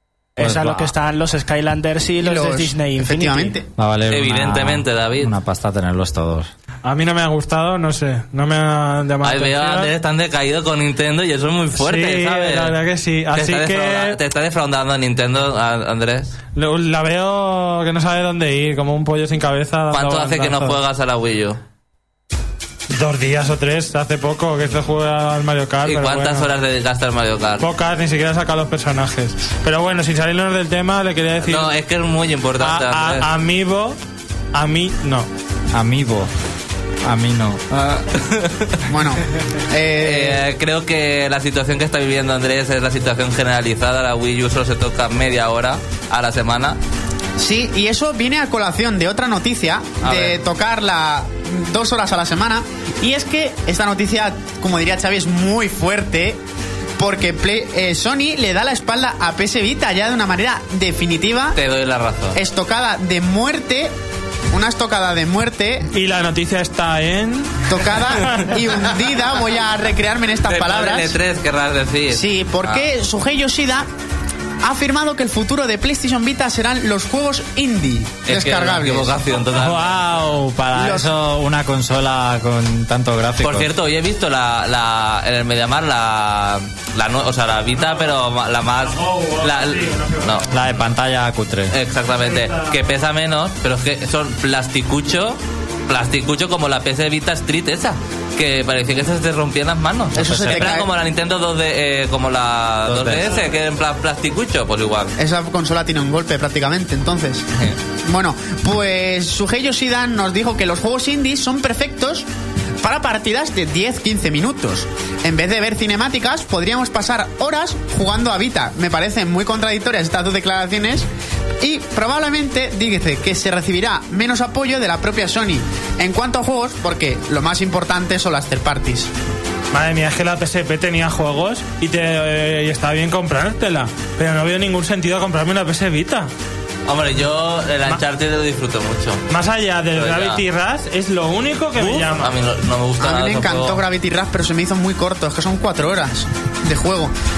es a va. lo que están los Skylanders Pues y los, de Disney Infinity. Efectivamente. Va a valer una- Evidentemente, David. Una pasta tenerlos todos. A mí no me ha gustado, no sé. No me ha llamado Ay, la veo, atención. Andrés, están decaídos con Nintendo y eso es muy fuerte, Sí, ¿sabes? la verdad que sí. Así te está que- defrauda- Te está defraudando Nintendo, a- Andrés. Lo- La veo que no sabe dónde ir, como un pollo sin cabeza. dando ¿Cuánto hace que no bandazos. juegas a la Wii U? Dos días o tres, hace poco que se juega al Mario Kart. ¿Y Ah, pero cuántas bueno. horas dedicaste al Mario Kart? Pocas, ni siquiera saca los personajes. Pero bueno, sin salirnos del tema, le quería decir... No, es que es muy a, importante, a- Andrés. Amiibo, a mí no. Amigo. A mí no. Ah. Bueno, eh, Eh, creo que la situación que está viviendo Andrés es la situación generalizada. La Wii U solo se toca media hora a la semana. Sí, y eso viene a colación de otra noticia, A de ver. tocarla dos horas a la semana. Y es que esta noticia, como diría Xavi, es muy fuerte. Porque Play- eh, Sony le da la espalda a PS Vita ya de una manera definitiva. Te doy la razón. Estocada de muerte. Una estocada de muerte. Y la noticia está en... Tocada y hundida. Voy a recrearme en estas Después palabras. del E3 querrás decir. Sí, porque Ah. Sugei Yoshida ha afirmado que el futuro de PlayStation Vita serán los juegos indie Ah, es que era una descargables. equivocación total. ¡Wow! Para Los- eso una consola con tanto gráfico. Por cierto, hoy he visto la, la, en el Mediamar la, la, nu- o sea, la Vita, pero ma- la más... La, no, La de pantalla cutre. Eh, exactamente. Que pesa menos, pero es que son plasticucho, plasticucho como la PS Vita Street esa. Que parecía que se te rompían las manos. Eso se En te plan cae. como la Nintendo 2D, eh, como la 2DS. 2DS, que en plan plasticucho, pues igual. Esa consola tiene un golpe prácticamente, entonces. Bueno, pues Sugei Yoshida nos dijo que los juegos indies son perfectos para partidas de 10-15 minutos. En vez de ver cinemáticas, podríamos pasar horas jugando a Vita. Me parecen muy contradictorias estas dos declaraciones, y probablemente, dígase, que se recibirá menos apoyo de la propia Sony en cuanto a juegos, porque lo más importante son las third parties. Madre mía, es que la PSP tenía juegos y, te, eh, y estaba bien comprártela. Pero no veo ningún sentido comprarme una PS Vita. Hombre, yo el Uncharted lo disfruto mucho. Más allá del Pero Pues ya. Gravity Rush, es lo único que me llama. A mí no, no me gusta A nada mí me ese encantó juego. Gravity Rush, pero se me hizo muy corto, es que son cuatro horas de juego.